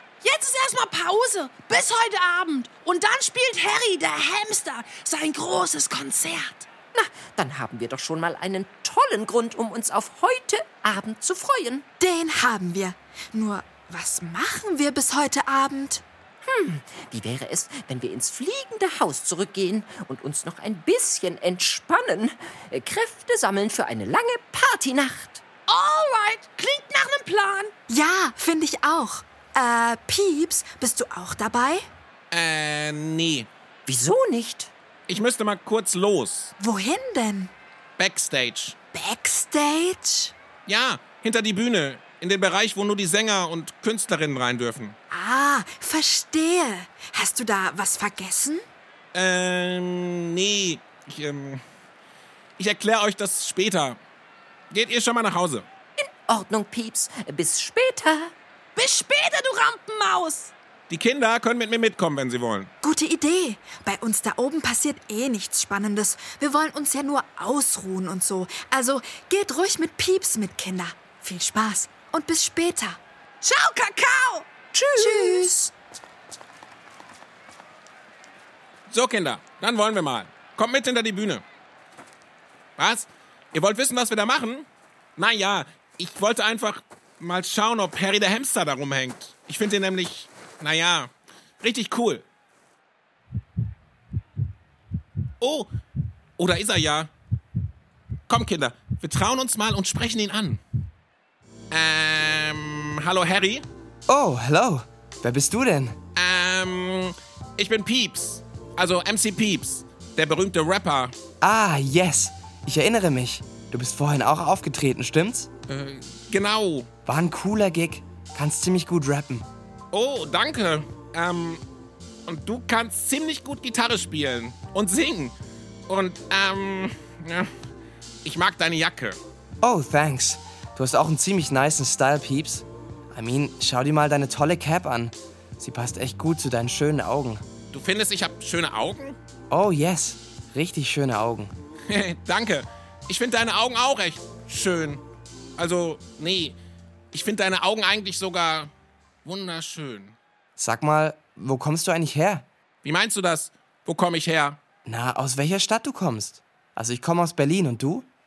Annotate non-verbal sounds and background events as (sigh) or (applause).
Jetzt ist erstmal Pause, bis heute Abend. Und dann spielt Harry, der Hamster, sein großes Konzert. Na, dann haben wir doch schon mal einen tollen Grund, um uns auf heute Abend zu freuen. Den haben wir. Nur, was machen wir bis heute Abend? Wie wäre es, wenn wir ins fliegende Haus zurückgehen und uns noch ein bisschen entspannen, äh, Kräfte sammeln für eine lange Partynacht? Alright, klingt nach einem Plan. Ja, finde ich auch. Äh, Pieps, bist du auch dabei? Äh, nee. Wieso nicht? Ich müsste mal kurz los. Wohin denn? Backstage. Backstage? Ja, hinter die Bühne. In den Bereich, wo nur die Sänger und Künstlerinnen rein dürfen. Ah, verstehe. Hast du da was vergessen? Ähm, nee. Ich, ähm, ich erkläre euch das später. Geht ihr schon mal nach Hause? Ordnung, Pieps. Bis später. Bis später, du Rampenmaus. Die Kinder können mit mir mitkommen, wenn sie wollen. Gute Idee. Bei uns da oben passiert eh nichts Spannendes. Wir wollen uns ja nur ausruhen und so. Also geht ruhig mit Pieps mit, Kinder. Viel Spaß und bis später. Ciao, Kakao. Tschüss. So, Kinder, dann wollen wir mal. Kommt mit hinter die Bühne. Was? Ihr wollt wissen, was wir da machen? Naja, ich wollte einfach mal schauen, ob Harry der Hamster da rumhängt. Ich finde ihn nämlich, naja, richtig cool. Oh, oh, da ist er ja. Komm, Kinder, wir trauen uns mal und sprechen ihn an. Ähm, hallo Harry. Oh, hello. Wer bist du denn? Ähm, ich bin Pieps. Also MC Pieps, der berühmte Rapper. Ah, yes. Ich erinnere mich. Du bist vorhin auch aufgetreten, stimmt's? Genau. War ein cooler Gig. Kannst ziemlich gut rappen. Oh, danke. Ähm, und du kannst ziemlich gut Gitarre spielen und singen. Und, ähm, ja, ich mag deine Jacke. Oh, thanks. Du hast auch einen ziemlich nicen Style, Peeps. I mean, schau dir mal deine tolle Cap an. Sie passt echt gut zu deinen schönen Augen. Du findest, ich habe schöne Augen? (laughs) Oh, yes. Richtig schöne Augen. danke. Ich finde deine Augen auch echt schön. Also, nee. Ich finde deine Augen eigentlich sogar wunderschön. Sag mal, wo kommst du eigentlich her? Wie meinst du das? Wo komme ich her? Na, aus welcher Stadt du kommst? Also ich komme aus Berlin und du?